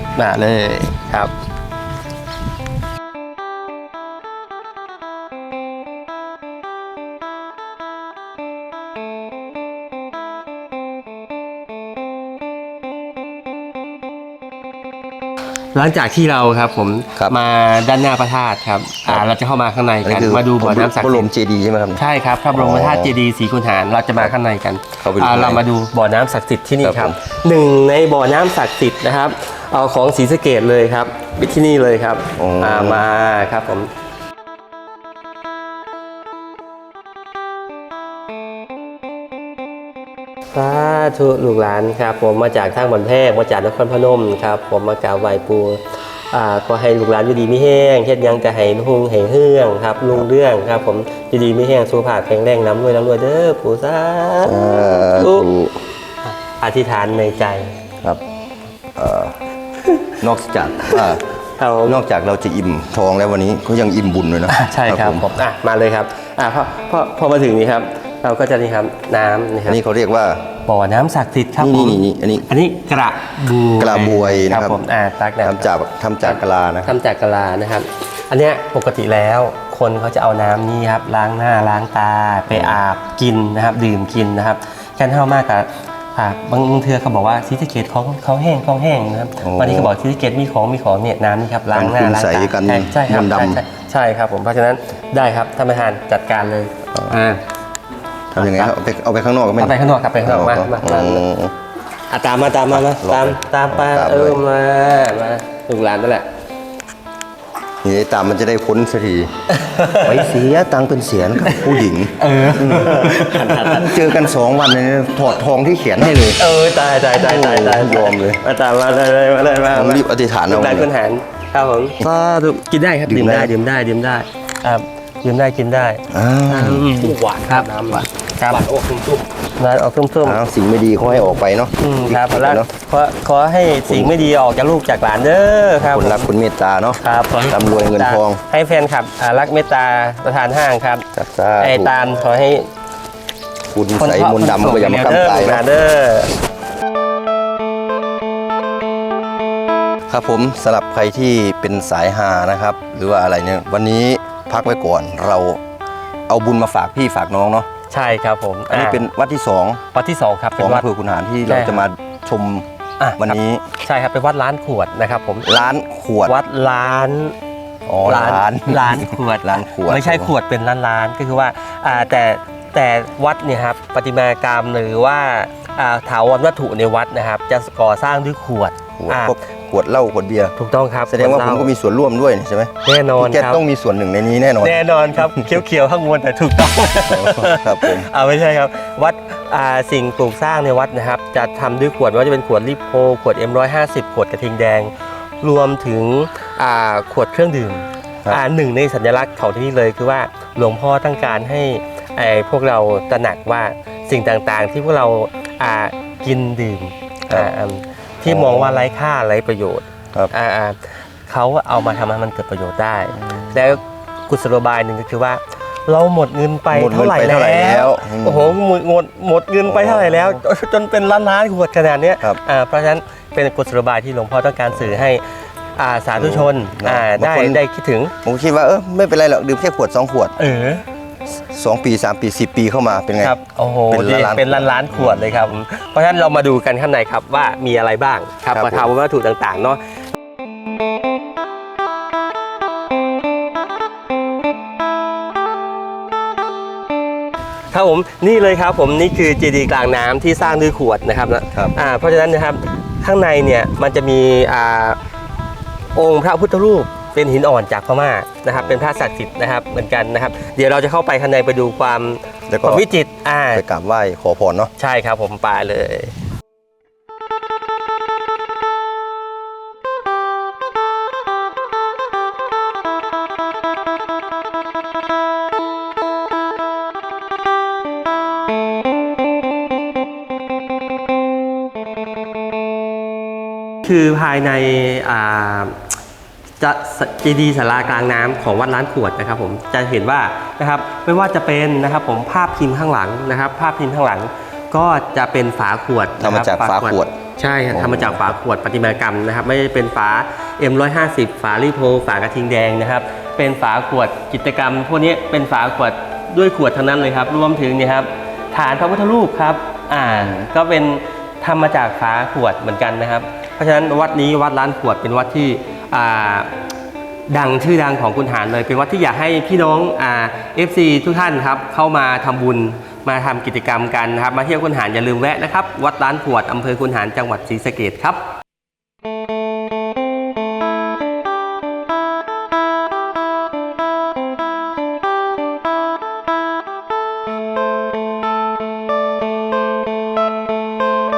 มาเลยครับ หลังจากที่เราครับผมครับ มาด้านหน้าพระธาตุครับอ่าเราจะเข้ามาข้างในอันนี้กันคือมาดูบ่อน้ำศักพดิ์ระบรสิทมธิ์เจดีย์ใช่ไหมครับ ใช่ครับพระบรมธาตุอ๋อเจดีย์ศรีคุณหารเราจะมาข้างในกันเข้าไปดูอ่าข้างในเรามาดูบ่อน้ำศักดิ์สิทธิ์ที่นี่ครับครับผม หนึ่งในบ่อน้ำศักดิ์สิทธิ์นะครับ เอาของศรีสะเกดเลยครับไปที่นี่เลยครับอ๋ออ่ามาครับผม สาธุลูกหลานครับ ผมมาจากทางบอนแพกมาจากนครพนมครับ ผมมากราบไหว้ปู่อ่าก็ให้ลูกหลานอยู่ดีไม่แห้งเฮ็ดหยังจะให้หุงให้เฮืองครับลุงเรื่องครับ ผมอยู่ดีไม่แห้งสุขภาพแข็งแรงน้ำรวยน้ำรวยเด้อปู่สาสาธุธุอธิษฐานในใจครับเอ่อนอกจากว่าครับผม นอกจากเราจะอิ่มท้องแล้ววันนี้ก็ยังอิ่มบุญเลยนะ ใช่ครับผมผมอะมาเลยครับอะพอพอพอมาถึงนี่ครับ เราก็จะนี่ครับน้ำนะคอัรันบนี้เขาเรียกว่า บ่อน้ำศักดิ์สิทธิ์ครับนี่ผมนี่นี่อันนี้ อันนี้กระบวยกระบวยนะครับผมอ่าตักน้ำ ทำจากทำจากกะลานะครับทำจากกะลานะครับ อันเนี้ยปกติแล้วคนเขาจะเอาน้ำนี่ครับล้างหน้าล้างตาไปอาบกินนะครับ ดื่มกินนะครับแค่เท่ามากกับอ่าบางบางเทือเขาบอกว่าซีสะเกตของของแห้งของแห้งนะครับโอ้วันนี้เขาบอกซีสะเกตมีของมีของเนี่ยน้ำนี่ครับล้างหน้ากันคุณล้างใสตากันใช่ใช่ครับมนต์ดำ ใช่ใช่ใช่ครับผมเพราะฉะนั้นได้ครับท่านประธานจัดการเลยอ่า ทำยังไงครับเอาไปเอาไปข้างนอกก็ไม่เอาไปข้างนอกครับไปข้างนอกมามามาอ๋ออะตามมาตามมามาลองตามเลยตามไปตามเอเลอยมามาลูกหลานนั่นแหละนี่ตามมันจะได้พ้นสักทีไปเสียตังค์เป็นเสียนกับผู้หญิง เออเจอกันสองวันเลยนะถอดทองที่เขียนให้เลย เออตายตายตายตายตายยอมเลยมาตามมาเลยมาเลยมาผมรีบอธิษฐานเอาได้คุณหารครับผมสาธุกินได้ครับดื่ดื่มมได้ได้ดื่มได้ดื่มได้ครับ ดื่มได้กินได้อ้าวหวานครับน้ำหวานครับหวานโอ้คุ้มตุ้มร้านออกส้มๆอ้าวสิ่งไม่ดีเขาให้ออกไปเนาะอืมครับอีกแล้วเนาะขอขอให้สิ่งไม่ดีออกจากลูกจากหลานเด้อครับคนรักคนเมตตาเนาะครับขอให้ร่ำรวยเงินทอง ให้แฟนคลับอ่ารักเมตตาประธานห้างครับจัดซาไอ้ตาลขอให้คุณคนใส่เพาะมนต์ดำก็อย่ามาคนกำตายส่งไปเนาะเด้อครับผมสำหรับใครที่เป็นสายฮานะครับ หรือว่าอะไรเนี่ยวันนี้ พักไว้ก่อน เราเอาบุญมาฝากพี่ฝากน้องเนาะใช่ครับผมอันนี้เป็นวัดที่สองวัดที่สองครับขเป็องนวัดอำเภอขุนหารที่ใช่เราครับจะมาชมอะวันนี้ใช่ครับเป็นวัดล้านขวดนะครับผมร้านขวดวัดล้านอ๋อร้านร้านขวดร้านขวดไม่ใช่ขวดเป็นล้านล้านๆก็คือว่าอ่าแต่แต่วัดเนี่ยครับประติมากรรมหรือว่าอ่าถาวรวัตถุในวัดนะครับ จะก่อสร้างด้วยขวดขวดอ่าพวก ขวดเหล้าขวดเบียร์ถูกต้องครับแสดงว่าผมก็มีส่วนร่วมด้วยนี่ใช่ไหมแน่นอนพี่แกครับต้องมีส่วนหนึ่งในนี้แน่นอน แน่นอนครับเขียวๆข้างบนแต่ถูกต้องครับผมอ่าไม่ใช่ครับ วัดอ่าสิ่งปลูกสร้างในวัดนะครับ จะทำด้วยขวดไม่ว่าจะเป็นขวดลิโพขวด M150 ขวดกระทิงแดง รวมถึงอ่าขวดเครื่องดื่มครับอ่าหนึ่งในสัญลักษณ์ของที่นี่เลยคือว่าหลวงพ่อต้องการให้ไอ้พวกเราตระหนักว่าสิ่งต่างๆที่พวกเราอ่ากินดื่มอ่าอืม ที่มองว่าไร้ค่าไร้ประโยชน์ครับ อ่าอ่าเขาเอามาทำให้มันเกิดประโยชน์ได้ แล้วกุศโลบายหนึ่งก็คือว่า เราหมดเงินไปหมดเงินเท่าไหร่ไปเท่าไหร่แล้แล้ววอืมโอ้โหหมดหมดหมดเงินไปเท่าไหร่แล้ว จนเป็นล้านล้านๆขวดขนาดเนี้ยครับอ่าเพราะฉะนั้นเป็นกุศโลบายที่หลวงพ่อต้องการสื่อให้อ่าสาธุชนนะอ่าบางได้คน ได้คิดถึงผมคิดว่าเออไม่เป็นไรหรอกดื่มแค่ขวดสองขวด เออ สองปีสามปีสิบปีเข้ามาเป็นไง ครับโอ้โหเป็นดีล้านๆเป็นล้านล้านๆขวดเลยครับ เพราะฉะนั้นเรามาดูกันข้างในครับว่ามีอะไรบ้างครับครับ มาทำวัตถุต่างๆเนาะครับผมนี่เลยครับผมนี่คือเจดีย์กลางน้ำที่สร้างด้วยขวดนะครับนะครับ อ่าเพราะฉะนั้นนะครับข้างในเนี่ยมันจะมีอ่าองค์พระพุทธรูป เป็นหินอ่อนจากพม่านะครับ เป็นพระศักดิ์สิทธิ์นะครับเหมือนกันนะครับ เดี๋ยวเราจะเข้าไปข้างในไปดูความแล้วคก็วามวิจิตรอ่า ไปกราบไหว้ขอพรเนาะ ใช่ครับผมไปเลย คือภายในอ่า จะเจดีย์สารากลางน้ำของวัดล้านขวดนะครับผมจะเห็นว่านะครับไม่ว่าจะเป็นนะครับผมภาพพิมพ์ข้างหลังนะครับ ภาพพิมพ์ข้างหลังก็จะเป็นฝาขวดนะทำมาครับจากฝาขวด ใช่ครับอ๋อทำมาจากฝาขวดประติมากรรมนะครับ ไม่ได้เป็นฝา M150 ฝาลิโพฝากระทิงแดงนะครับ เป็นฝาขวดกิจกรรม พวกนี้เป็นฝาขวดด้วยขวดทั้งนั้นเลยครับ รวมถึงเนี่ยครับฐานพระพุทธรูปครับอ่าก็เป็นทำมาจากฝาขวดเหมือนกันนะครับ เพราะฉะนั้นวัดนี้วัดล้านขวดเป็นวัดที่อ่า ดังชื่อดังของคุณหารเลยเป็นวัดที่อยากให้พี่น้องเอฟซีทุกท่านครับเข้ามาทำบุญมาทำกิจกรรมกันนะครับ มาเที่ยวคุณหารอย่าลืมแวะนะครับ วัดล้านขวดอำเภอคุณหารจังหวัดศรีสะเกดครับ